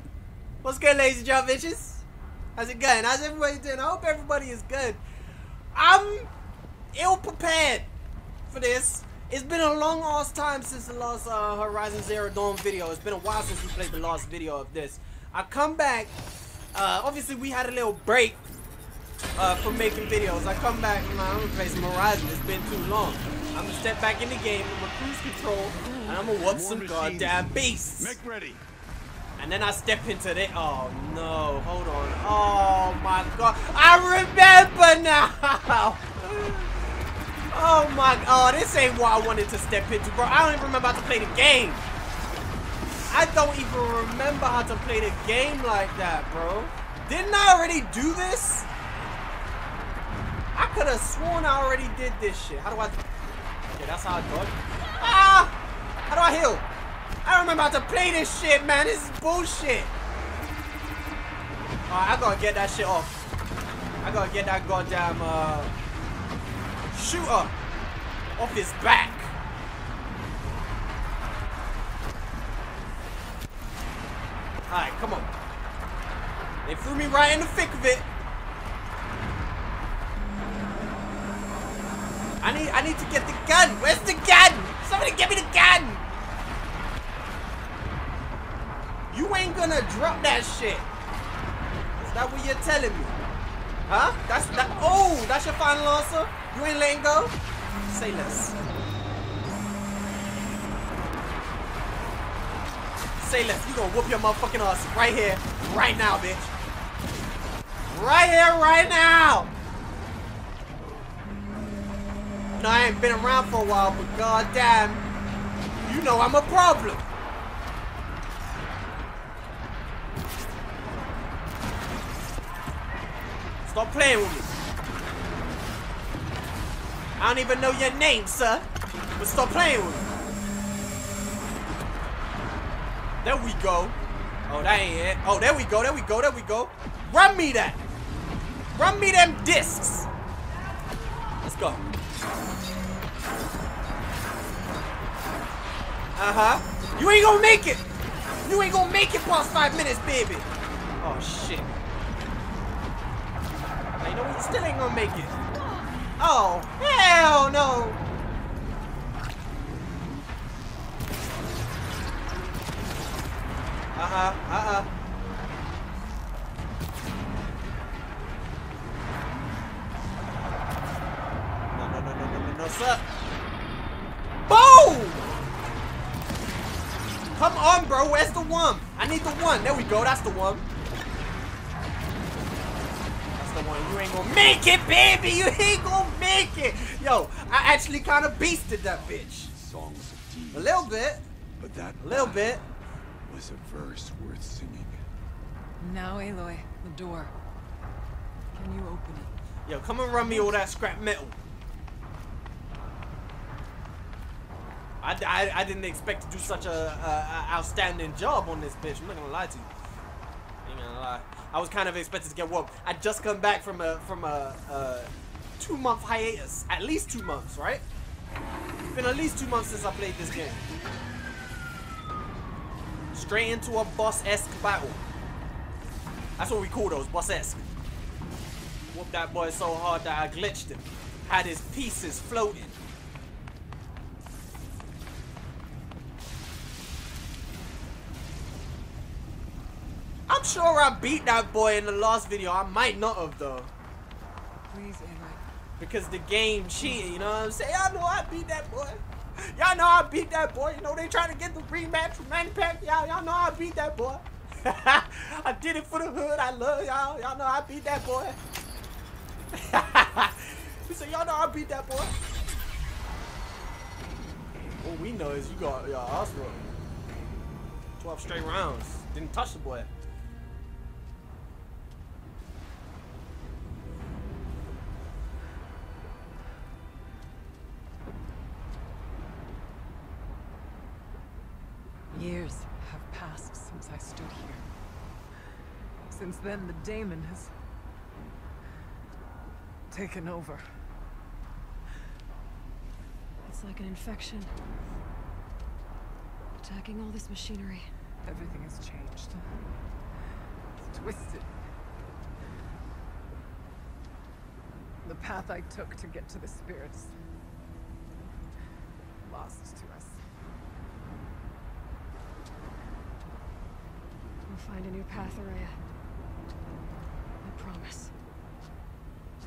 What's good, ladies and gentlemen, bitches? How's it going? How's everybody doing? I hope everybody is good. I'm ill prepared for this. It's been a long ass time since the last uh, Horizon Zero Dawn video. It's been a while since we played the last video of this. I come back. Uh, obviously, we had a little break uh, from making videos. I come back and I'm gonna play some Horizon. It's been too long. I'm gonna step back in the game. I'm cruise control and I'm gonna watch some goddamn beasts. Make ready. And then I step into the. Oh no! Hold on. Oh my god! I remember now. Oh my. Oh, this ain't what I wanted to step into, bro. I don't even remember how to play the game. I don't even remember how to play the game like that, bro. Didn't I already do this? I could have sworn I already did this shit. How do I? Okay, that's how I dodge. Ah! How do I heal? I don't remember how to play this shit, man. This is bullshit. Alright, I gotta get that shit off. I gotta get that goddamn uh, shooter off his back. Alright, come on. They threw me right in the thick of it. I need I need to get the gun. Where's the gun? Somebody give me the gun. You ain't gonna drop that shit. Is that what you're telling me? Huh? That's that oh, that's your final answer? You ain't letting go? Say less. Say less. You gonna whoop your motherfucking ass right here, right now, bitch. Right here, right now. No, I ain't been around for a while, but goddamn, you know I'm a problem. Stop playing with me. I don't even know your name, sir. But stop playing with me. There we go. Oh, that ain't it. Oh, there we go. There we go. There we go. Run me that. Run me them discs. Let's go. Uh-huh. You ain't gonna make it. You ain't gonna make it past five minutes, baby. Oh, shit. Still ain't gonna make it. Oh, hell no. Uh-huh, uh-uh. No, no, no, no, no, no, no, sir. Boom! Come on, bro. Where's the one? I need the one. There we go. That's the one. Gonna make it, baby. You ain't gonna make it. Yo, I actually kind of beasted that bitch. Songs of demons. A little bit. But that A little bit. was a verse worth singing. Now, Aloy, the door. Can you open it? Yo, come and run me all that scrap metal. I, I, I didn't expect to do such a, a, a outstanding job on this bitch. I'm not gonna lie to you. Ain't. I was kind of expected to get whooped. I just come back from a from a, a two month hiatus. At least two months, right? It's been at least two months since I played this game. Straight into a boss-esque battle. That's what we call those, boss-esque. Whooped that boy so hard that I glitched him. Had his pieces floating. Sure I beat that boy in the last video. I might not have though. Please. Because the game cheated, you know what I'm saying? Y'all know I beat that boy. Y'all know I beat that boy. You know they trying to get the rematch from Manny Pacquiao. Y'all know I beat that boy. I did it for the hood. I love y'all. Y'all know I beat that boy. he said, y'all know I beat that boy. All we know is you got your ass whooped. 12 straight rounds. Didn't touch the boy. Then, the daemon has taken over. It's like an infection. Attacking all this machinery. Everything has changed. It's twisted. The path I took to get to the spirits. Lost to us. We'll find a new path, Ourea. I promise.